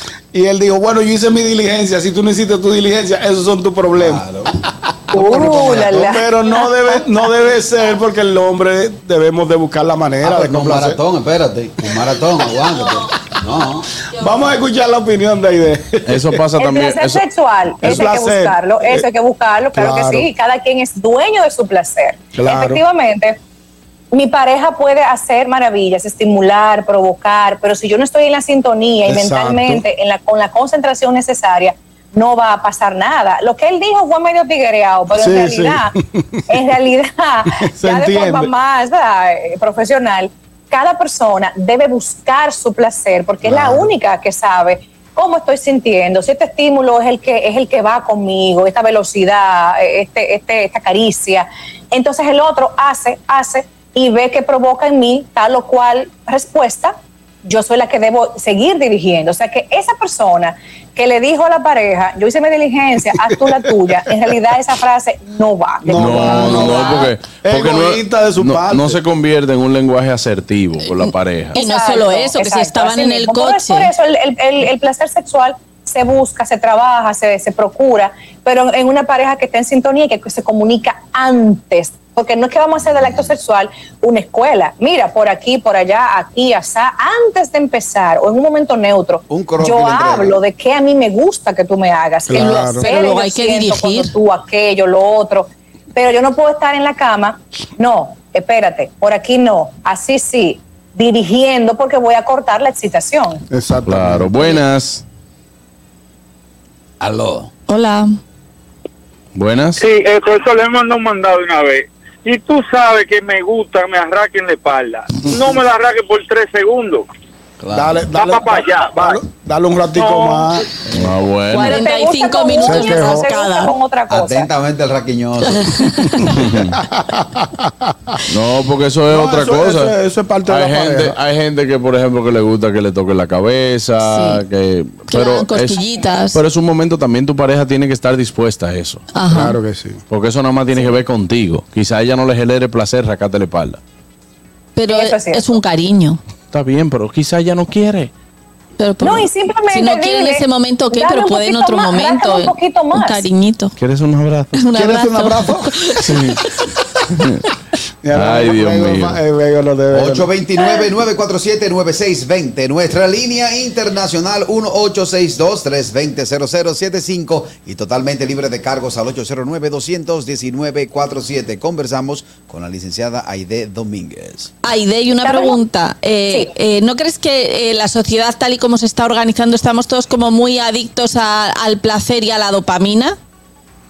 Y él dijo, bueno, yo hice mi diligencia, si tú no hiciste tu diligencia, esos son tus problemas. pues, Uh, la, la. Pero no debe, no debe ser porque el hombre debemos de buscar la manera Ah, de pero no, un complacer. maratón, espérate. Un maratón, aguántate. No. Vamos a escuchar la opinión de Aide. Eso el placer sexual, El eso hay que placer. buscarlo, eso hay que buscarlo, claro, Claro. que sí, cada quien es dueño de su placer. Claro. Efectivamente, mi pareja puede hacer maravillas, estimular, provocar, pero si yo no estoy en la sintonía y Exacto. mentalmente en la, con la concentración necesaria, no va a pasar nada. Lo que él dijo fue medio tiguereado, pero en Sí, sí. realidad, en realidad, Se ya de forma entiende. más ¿verdad? Eh, profesional, cada persona debe buscar su placer porque es la única que sabe cómo estoy sintiendo, si este estímulo es el que es el que va conmigo, esta velocidad, eh, este, este, esta caricia. Entonces el otro hace, hace y ve que provoca en mí tal o cual respuesta. Yo soy la que debo seguir dirigiendo. O sea que esa persona que le dijo a la pareja, yo hice mi diligencia, haz tú la tuya, en realidad esa frase no va. No, no, no, porque, porque Egoísta no, no- no se convierte en un lenguaje asertivo con la pareja. Y no solo eso, que si estaban así en el mismo. Por- coche. Por eso el, el- el- el placer sexual se busca, se trabaja, se, se procura, pero en una pareja que está en sintonía y que se comunica antes, porque no es que vamos a hacer del acto sexual una escuela, mira, por aquí, por allá, aquí, allá, antes de empezar o en un momento neutro, Un croquis yo le entrega. hablo de qué a mí me gusta que tú me hagas, que lo Claro. espere, Pero luego yo hay que siento dirigir. cuando tú, aquello, lo otro, pero yo no puedo estar en la cama, no, espérate, por aquí no, así sí, dirigiendo porque voy a cortar la excitación. Exacto. Claro, buenas. Aló. Hola. Buenas. Sí, el profesor le mandó un mandado de una vez. Y tú sabes que me gusta, me arraquen la espalda. No me la arraquen por tres segundos. Dale, dale, Va para allá, dale, Eh, dale un ratico más. Ah, bueno. 45 minutos Se en esa quejó. arrascada. Atentamente el raquiñoso. No, porque eso es No, otra eso- cosa. eso- eso es parte de hay la gente, pareja. Hay gente que, por ejemplo, que le gusta que le toque la cabeza, Sí. que, Que le hagan cosquillitas. Es, pero es un momento también tu pareja tiene que estar dispuesta a eso. Ajá. Claro que sí. Porque eso nada más tiene que ver contigo. Quizá ella no le genere placer racate la espalda. Pero es, un cariño. Está bien, pero quizá ella no quiere. Pero por- No, y simplemente Si no quiere en dile, ese momento, ok, dame pero un puede en poquito otro más, momento. dame un poquito más. cariñito. ¿Quieres un abrazo? Un ¿Quieres un abrazo. abrazo? Sí. Ya, Ay, no, Dios no, mío. eh, veo lo Eh, de- 829-947-9620. Nuestra línea internacional 1862-320-0075 y totalmente libre de cargos al 809-219-47. Conversamos con la licenciada Aide Domínguez. Aide, y una pregunta. Eh, eh, ¿No crees que eh, la sociedad tal y como se está organizando estamos todos como muy adictos a- al placer y a la dopamina?